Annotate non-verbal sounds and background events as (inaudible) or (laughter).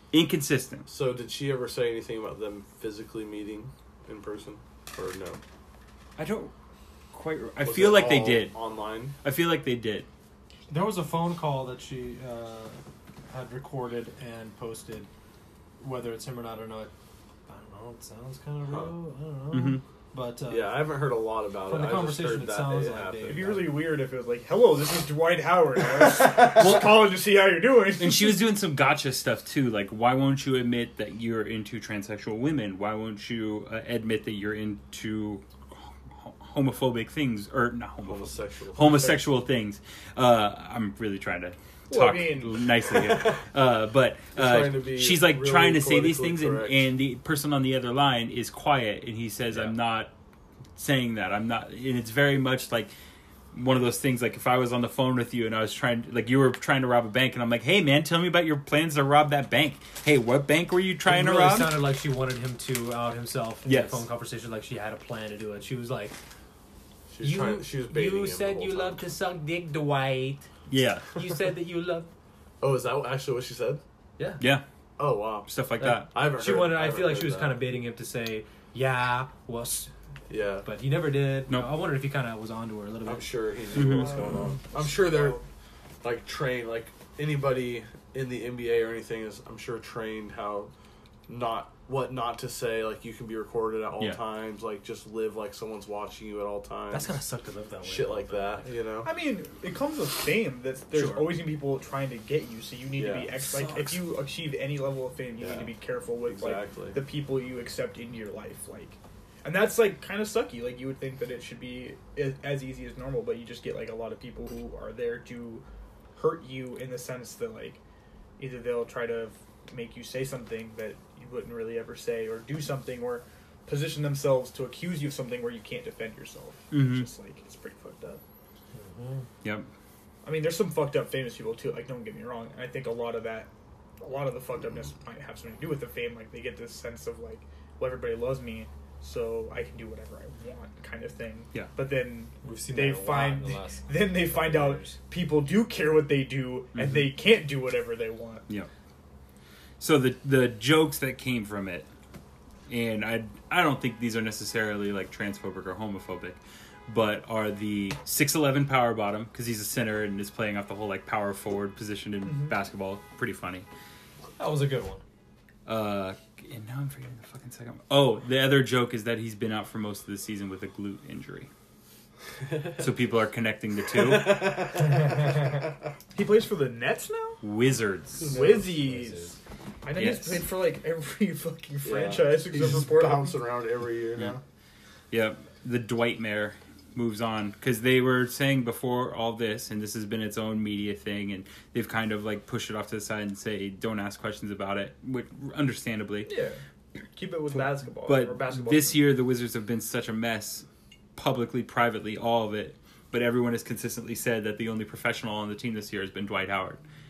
inconsistent. So did she ever say anything about them physically meeting in person, or no? I don't quite. re- I Was feel it like they all did. online. I feel like they did. There was a phone call that she uh, had recorded and posted. Whether it's him or not or not, I don't know. It sounds kind of Huh. real. I don't know. hmm But uh, Yeah, I haven't heard a lot about From it. the I conversation, it just heard that sounds it like happened. they- It'd be really weird if it was like, "Hello, this is Dwight (laughs) Howard. I was just calling to see how you're doing." And she was doing some gotcha stuff too, like why won't you admit that you're into transsexual women? Why won't you uh, admit that you're into ho- homophobic things or not homophobic, homosexual. homosexual things? Uh, I'm really trying to Well, I talk mean- nicely (laughs) here, uh, but uh, trying to be she's like really trying to say these politically things, and, correct. and the person on the other line is quiet, and he says, Yeah. "I'm not saying that. I'm not." And it's very much like one of those things like if I was on the phone with you and I was trying like you were trying to rob a bank and I'm like, "Hey man, tell me about your plans to rob that bank. Hey, what bank were you it trying really to rob?" sounded like she wanted him to out himself in Yes. the phone conversation. Like she had a plan to do it. She was like, She was trying. She was baiting him the whole time. to suck dick, Dwight. yeah. You said that you love." Oh, is that actually what she said? (laughs) Yeah. Yeah, Oh wow, stuff like Like- that. I haven't. She heard, wanted. I haven't feel like heard she was that. kind of baiting him to say, "Yeah, was," Yeah, but he never did. Nope. I wondered if he kind of was onto her a little I'm bit. sure he knew what was going on. I'm sure they're like trained, like anybody in the NBA or anything is. I'm sure trained how not what not to say. Like you can be recorded at all Yeah. times. Like just live like someone's watching you at all times. That's kind of sucked to live that way. shit like that. You know. I mean, it comes with fame. That there's Sure. always gonna be people trying to get you, so you need Yeah. to be ex- like Sucks. if you achieve any level of fame, you Yeah. need to be careful with Exactly. like the people you accept into your life, like. And that's like kind of sucky. Like you would think that it should be a- as easy as normal, but you just get like a lot of people who are there to hurt you in the sense that like either they'll try to make you say something that you wouldn't really ever say, or do something, or position themselves to accuse you of something where you can't defend yourself. It's Mhm. just like it's pretty fucked up. Yep. I mean, there's some fucked up famous people too. Like, don't get me wrong. And I think a lot of that, a lot of the fucked upness might have something to do with the fame. Like, they get this sense of like, well, everybody loves me, so I can do whatever I want, kind of thing. Yeah. But then We've seen they that a lot find, in the (laughs) last then they couple find out years. people do care what they do, and Mm-hmm. they can't do whatever they (laughs) want. Yeah. So the the jokes that came from it, and I I don't think these are necessarily like transphobic or homophobic, but are the six eleven power bottom because he's a center and is playing off the whole like power forward position in basketball. Pretty funny. That was a good one. Uh, and now I'm forgetting the fucking second. One. Oh, the other joke is that he's been out for most of the season with a glute injury. so people are connecting the two He plays for the Nets now. wizards. Wizzies. I know Yes. he's played for like every (laughs) fucking Yeah. franchise He's except for just Portland. bouncing around every year now. Yep, the Dwight Mare moves on because they were saying before all this, and this has been its own media thing, and they've kind of like pushed it off to the side and say don't ask questions about it, which understandably. Yeah. Keep it with basketball. or But basketball this year, the Wizards have been such a mess, publicly, privately, all of it. But everyone has consistently said that the only professional on the team this year has been Dwight Howard.